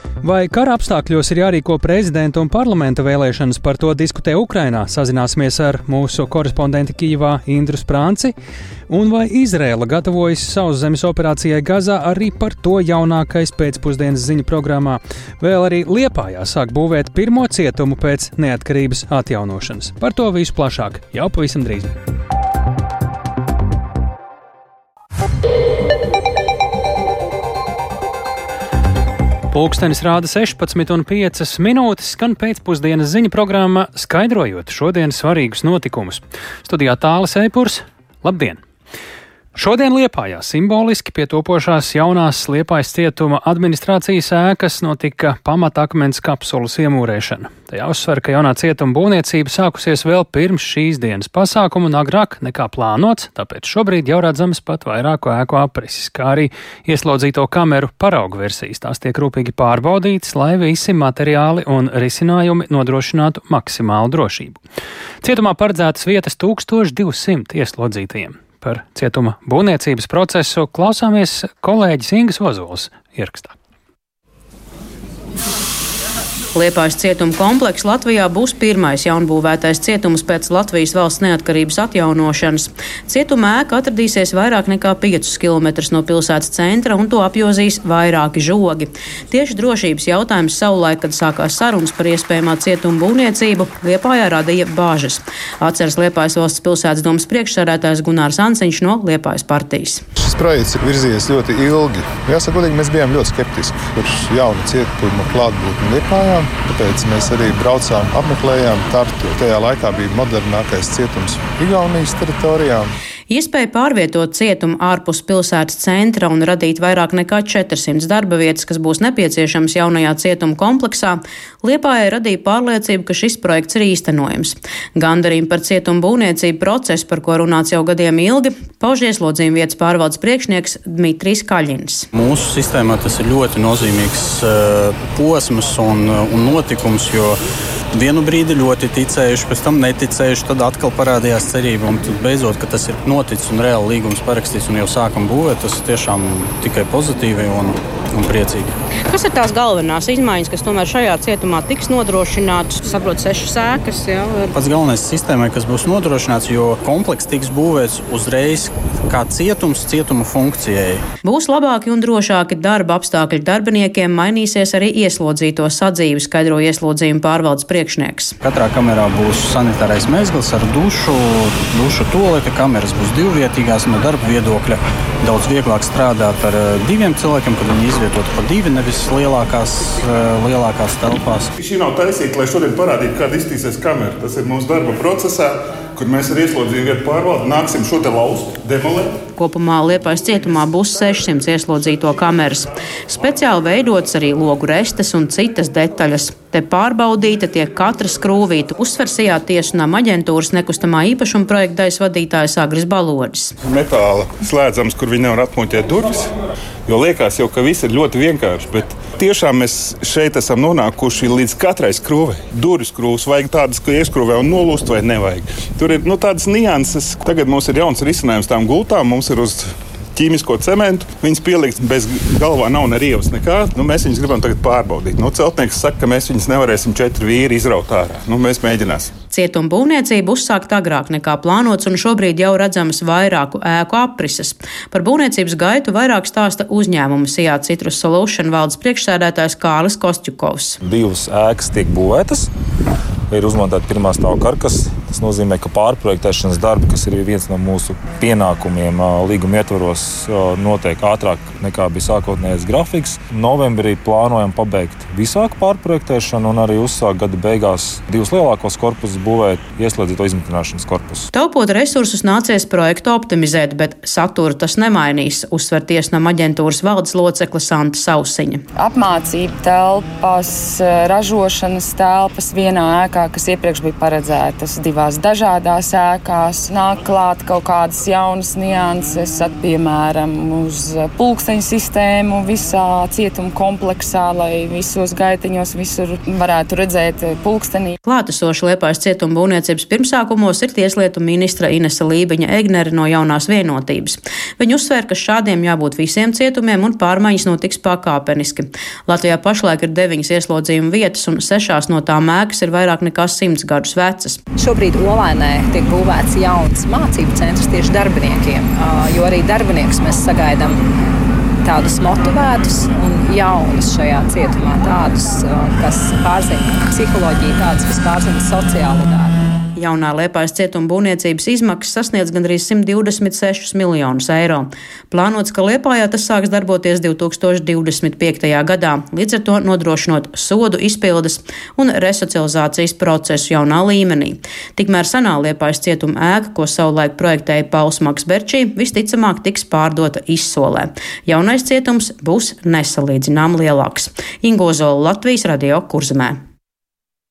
Vai kara apstākļos ir jārīko prezidenta un parlamenta vēlēšanas, par to diskutē Ukrainā. Sazināsimies ar mūsu korespondenti Kīvā Indru Sprānci. Un vai Izrēla gatavojas sauszemes operācijai Gazā arī par to jaunākais pēcpusdienas ziņu programmā. Vēl arī Liepājā sāk būvēt pirmo cietumu pēc neatkarības atjaunošanas. Par to visu plašāk jau pavisam drīz. Pūkstens rāda 16,5 minūtes, skan pēcpusdienas ziņu programma, skaidrojot šodienas svarīgus notikumus. Studijā tālāk Eipurs, labdien! Šodien Liepājā simboliski pie topošās jaunās Liepājas cietuma administrācijas ēkas notika pamatakmens kapsulas iemūrēšana. Tajā uzsver, ka jaunā cietuma būvniecība sākusies vēl pirms šīs dienas pasākuma un agrāk nekā plānots, tāpēc šobrīd jau redzamas pat vairāku ēku aprises, kā arī ieslodzīto kameru paraugu versijas. Tās tiek rūpīgi pārbaudītas, lai visi materiāli un risinājumi nodrošinātu maksimālu drošību. Cietumā paredzētas vietas 1200 ieslodzītajiem par cietuma būvniecības procesu klausāmies kolēģis Ingas Ozols ierakstā. Liepājas cietuma komplekss Latvijā būs pirmais jaunbūvētais cietums pēc Latvijas valsts neatkarības atjaunošanas. Cietuma ēka atradīsies vairāk nekā 5 km no pilsētas centra un to apjozīs vairāki žogi. Tieši drošības jautājums savulaik, kad sākās sarunas par iespējamā cietuma būvniecību, Liepājā radīja bāžas. Atceras Liepājas valsts pilsētas domas priekšsēdētājs Gunārs Ansiņš no Liepājas partijas. Šis projekts ir virzījies ļoti ilgi. Jāsaka, godīgi, mēs bijām ļoti skeptiski par jaunu cietumu klātbūtni Liepājā. Tāpēc mēs arī braucām, apmeklējām Tartu. Tajā laikā bija modernākais cietums Igaunijas teritorijā. Iespēja pārvietot cietumu ārpus pilsētas centra un radīt vairāk nekā 400 darba vietas, kas būs nepieciešamas jaunajā cietuma kompleksā, Liepājai radīja pārliecību, ka šis projekts ir īstenojams. Gandarījumu par cietumu būvniecību procesu, par ko runāts jau gadiem ilgi, pauž ieslodzījuma vietas pārvaldes priekšnieks Dmitrijs Kaļins. Mūsu sistēmā tas ir ļoti nozīmīgs uh, posms un, un notikums, jo vienu brīdi ļoti ticējuši, pēc tam neticējuši, tad atkal parādījās cerība. Un beidzot, ka tas ir noticis un reāli līgums parakstīts un jau sākam būvēt, tas tiešām tikai pozitīvi un, un priecīgi. Kas ir tās galvenās izmaiņas, kas tomēr šajā cietumā tiks nodrošinātas? Saprotu, sešas sēkas. Jā. Pats galvenais sistēmai, kas būs nodrošināts, jo komplekss tiks būvēts uzreiz kā cietums cietuma funkcijai. Būs labāki un drošāki darba apstākļi darbiniekiem, mainīsies arī ieslodzīto sadzīvi, skaidro ieslodzījuma pārvaldes priekšnieks priekšnieks. Katrā kamerā būs sanitārais mezgls ar dušu, dušu tolete. Kameras būs divvietīgās no darba viedokļa. Daudz vieglāk strādāt ar eh, diviem cilvēkiem, kad viņi izvietot pa divi, nevis lielākās, eh, lielākās telpās. Šī nav taisīta, lai šodien parādītu, kāda iztīsies kamera. Tas ir mūsu darba procesā kur mēs ar ieslodzījumu vietu pārvaldu nāksim šo te laustu demolēt. Kopumā Liepais cietumā būs 600 ieslodzīto kameras. Speciāli veidotas arī logu restes un citas detaļas. Te pārbaudīta tiek katra skrūvīta, uzsversījā tiesunām aģentūras nekustamā īpašuma projekta daļas vadītājs Agris Balodis. Metāla slēdzams, kur viņi nevar atmuļķēt durvis, jo liekas jau, ka viss ir ļoti vienkārši. Bet tiešām mēs šeit esam nonākuši līdz katrai skrūvei. Durvis skrūves vajag tādas, ka ieskrūvē un nolūst vai nevajag. Tur ir nu, tādas nianses. Tagad mums ir jauns risinājums tām gultām. Mums ir uz ķīmisko cementu. Viņas pielikt bez galvā nav ne rievas, nekā. Nu, mēs viņus gribam tagad pārbaudīt. Nu, celtnieks saka, ka mēs viņus nevarēsim četri vīri izraut ārā. Nu, mēs mēģināsim. Cietuma būvniecība uzsākta agrāk nekā plānots, un šobrīd jau redzamas vairāku ēku aprises. Par būvniecības gaitu vairāk stāsta uzņēmuma Sijā Citrus Solution valdes priekšsēdētājs Kārlis Kostjukovs. Divas ēkas tiek būvētas ir uzmontēta pirmā stāva karkas. Tas nozīmē, ka pārprojektēšanas darbi, kas ir viens no mūsu pienākumiem, līguma ietvaros, notiek ātrāk nekā bija sākotnējais grafiks. Novembrī plānojam pabeigt visāku pārprojektēšanu un arī uzsākt gada beigās divus lielākos korpusus būvēt ieslēdzīto izmitināšanas korpusu. Taupot resursus nācies projektu optimizēt, bet saturu tas nemainīs, uzsver tiesnam aģentūras valdes locekla Santa Sausiņa. Apmācība telpas, ražošanas telpas vienā ēkā, kas iepriekš bija paredzētas divās dažādās ēkās, nāk klāt kaut kādas jaunas nianses, piemēram, uz pulksteņu sistēmu visā cietuma kompleksā, lai visos gaitiņos visur varētu redzēt pulkstenī. Klātesoši Liepājas cietuma būvniecības pirmsākumos ir tieslietu ministra Inese Lībiņa Egnere no jaunās vienotības. Viņa uzsver, ka šādiem jābūt visiem cietumiem un pārmaiņas notiks pakāpeniski. Latvijā pašlaik ir deviņas ieslodzījuma vietas un sešās no tām ēkas ir vairāk nekā simts gadus vecas. Šobrīd Olainē tiek būvēts jauns mācību centrs tieši darbiniekiem, jo arī darbinieks mēs sagaidām tādus motivētus un jaunus šajā cietumā, tādus, kas pārzina psiholoģiju, tādus, kas pārzina sociālo darbu. Jaunā Liepājas cietuma būvniecības izmaksas sasniedz gandrīz 126 miljonus eiro. Plānots, ka Liepājā tas sāks darboties 2025. gadā, līdz ar to nodrošinot sodu izpildes un resocializācijas procesu jaunā līmenī. Tikmēr senā Liepājas cietuma ēka, ko savulaik projektēja Pauls Maks Berčī, visticamāk tiks pārdota izsolē. Jaunais cietums būs nesalīdzinām lielāks. Ingozola Latvijas radio kurzemē.